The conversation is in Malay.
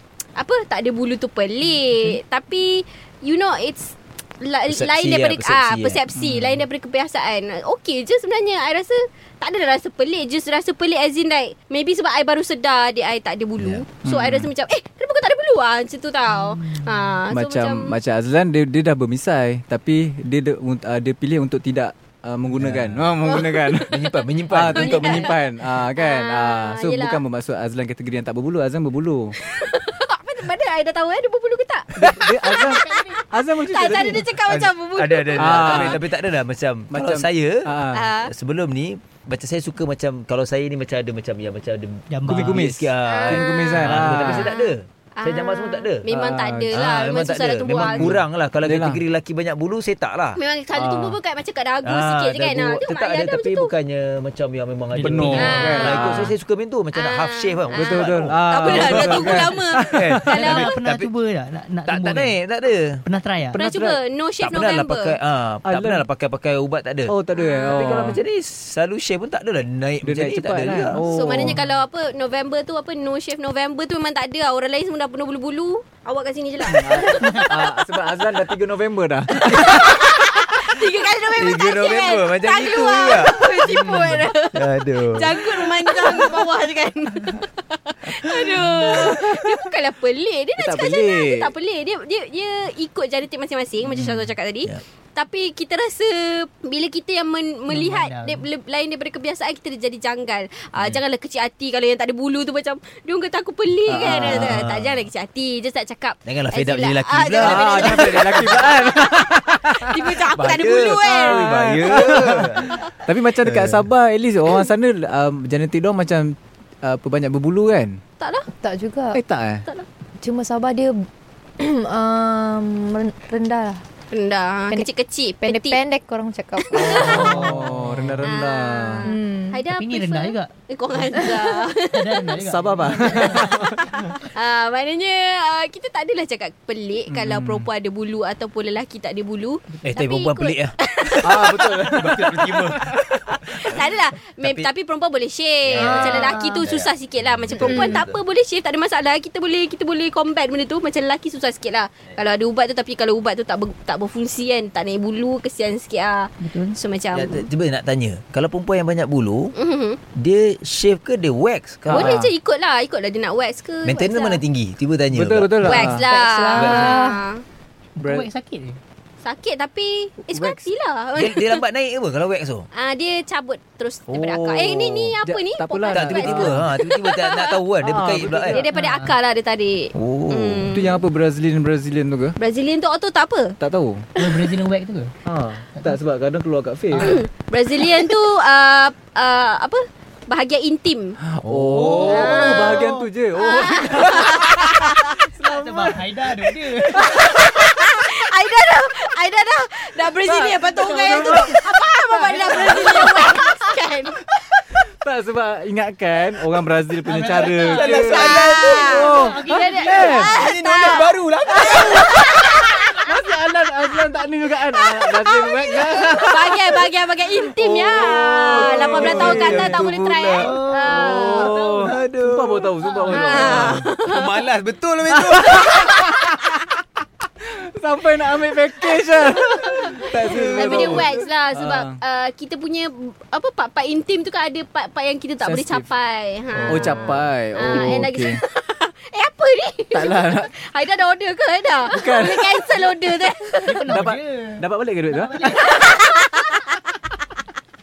apa tak ada bulu tu pelik. Tapi you know it's la- Mm-hmm. Persepsi lain lah, daripada persepsi ah, eh. persepsi lain daripada kebiasaan. Okey je sebenarnya I rasa tak ada rasa pelik just rasa pelik as in like maybe sebab I baru sedar adik I tak ada bulu. So Mm. I rasa macam eh kenapa kau tak ada bulu ah macam tu tau. Ha so macam, macam Azlan dia dia dah bermisai tapi dia dia, uh, dia pilih untuk tidak uh, menggunakan. Yeah. menggunakan. Ah. Menyimpan, menyimpan. Ah, tu untuk menyimpan. Ah, kan. Ah, Ah, so yelah. bukan bermaksud Azlan kategori yang tak berbulu, Azlan berbulu. apa mana I dah tahu eh dia berbulu ke tak? dia, dia Azlan Azlan macam tak tadi dia cakap macam berbulu. Ada ada, ada. Ah. Tapi, tapi tak ada lah macam, macam Macam- kalau saya Ah. Ah. sebelum ni macam saya suka macam kalau saya ni macam ada macam yang macam ada Jambang. kumis-kumis sikit. Ah. Kumis kumis kan. Ah, Tapi saya Ah. tak ada. Saya jambang semua tak ada. Memang tak ada Ah, lah Memang susah nak tumbuh Memang ah. kurang lah Kalau Yelah. kategori lelaki banyak bulu Saya tak lah Memang kalau Ah. tumbuh pun kat Macam kat dagu sikit je kan Ah, Tengok Tetap mak ada ayah dah Tapi macam tu bukannya Macam yang memang ada Penuh, Ah. kan? Kalau Ah. ikut saya Saya suka macam tu Macam nak Ah. half shave bang Betul betul. Ah. Tak lah. apalah Dah betul, tunggu kan? lama Kan? Kalau Pernah, apa pernah Tapi- cuba tak nak, nak Tak tumbuh tak ni? naik Tak ada Pernah try ah? tak? Pernah cuba No Tak shave pernah lah November pakai ah, Tak Alam. pernah lah pakai-pakai ubat Tak ada Oh, tak ada. eh? Oh. Tapi kalau macam ni Selalu shave pun tak ada lah Naik dia macam naik ni tak cepat ada kan. juga Oh. So maknanya kalau apa November tu apa No shave November tu Memang tak ada lah. Orang lain semua dah penuh bulu-bulu Awak kat sini je lah ah, sebab Azlan dah 3 November dah. Tiga kali November Tiga tak shave November, kan? macam Tak gitu keluar juga. Siput Aduh Janggut memanjang ke bawah je kan Aduh. Dia bukanlah pelik. Dia nak cakap macam tak mana. Dia pelik. tak pelik. Dia dia dia ikut genetik masing-masing macam Syazwan cakap tadi. Ya. Tapi kita rasa bila kita yang men- melihat Memandang. dia, le- lain daripada kebiasaan kita dia jadi janggal. Ah Ya. janganlah kecil hati kalau yang tak ada bulu tu macam dia orang kata aku pelik kan. Ah. Tak, tak janganlah kecil hati. Just tak cakap. Janganlah eh, fed up silap. jadi lelaki Ah, pula. janganlah fed up Ah, jadi jangan pelik lelaki pula kan. Tiba macam aku tak ada bulu kan. Ui, Bahaya. Tapi macam dekat Eh. Sabah at least orang sana um, genetik dia macam apa banyak berbulu kan? Tak lah. Tak juga. Eh tak eh. Cuma Sabah dia um, ren- rendah lah. Rendah. Pendek- Kecil-kecil. petit. Pendek-pendek korang cakap. Oh, Ah. rendah-rendah. hmm. Haida Tapi ni prefer- rendah juga. Eh, korang rendah. Dah rendah juga. Sabah apa? Ah, maknanya ah, kita tak adalah cakap pelik hmm. kalau perempuan ada bulu ataupun lelaki tak ada bulu. Eh, tapi perempuan ikut- pelik lah. ah betul. Bakal boleh terima. Tak adalah. Tapi, Tapi- tapi perempuan boleh shave. Ya. Macam lelaki tu Ya, ya. susah sikit lah. Macam perempuan betul, tak apa betul. boleh shave. Tak ada masalah. Kita boleh kita boleh combat benda tu. Macam lelaki susah sikit lah. Ya. Kalau ada ubat tu tapi kalau ubat tu tak ber, tak berfungsi kan. Tak naik bulu. Kesian sikit lah. Betul. So macam. Ya, t- Cuba nak tanya. Kalau perempuan yang banyak bulu, Mhm. dia shave ke dia wax? Kalau Boleh Ah. je ikut lah. Ikut lah dia nak wax ke. maintenance wax mana lah. tinggi? Tiba tanya. Betul pula. betul lah. Wax lah. Wax lah. Ah. Kuat sakit je. Sakit tapi It's Wax. party lah Dia, dia lambat naik ke apa kalau wax tu? Ah dia cabut terus daripada Oh. akar. Eh ni ni apa Ja- ni? tak apalah, Tak Podcast nak- tiba-tiba. tu. Ha, tiba-tiba tak nak tahu kan. Dia Ah, berkait pula betul Hmm. kan. Dia daripada akar lah dia tarik. Oh. Itu yang apa Brazilian Brazilian tu ke? Brazilian tu auto tak apa. Tak tahu. Dia Brazilian wax tu ke? Ha, tak sebab kadang keluar kat face. Brazilian tu uh, uh, apa? Bahagian intim. Oh, Ah. bahagian tu je. Oh. Sebab Haida ada dia. Aida dah Aida dah dah Brazilian patut orang yang tu. Apa apa dia dah Brazilian wax kan? tak sebab ingatkan orang Brazil punya cara. Salah ke. soalan tu. Oh. Dia ada Eh, Ini knowledge baru lah. masih Alan Azlan tak ni juga kan. Ah, Brazil wax kan. bahagian bahagian bahagian intim ya. 18 tahun ke atas tak Oh. Itu boleh try pula. eh. Ah. Oh, Aduh. sumpah baru tahu, sumpah baru tahu. Ah. Malas betul lah itu. Sampai nak ambil package lah. tak serius. Tapi dia wax lah sebab Ah. uh, kita punya apa part-part intim tu kan ada part-part yang kita tak boleh Sensitive. capai. Ha. Oh, capai. Ah, Oh, and lagi- okay. eh apa ni? Tak lah. nak- Haida dah order ke Haida? Bukan. Boleh cancel order tu. Dapat dapat balik ke duit tu? ah?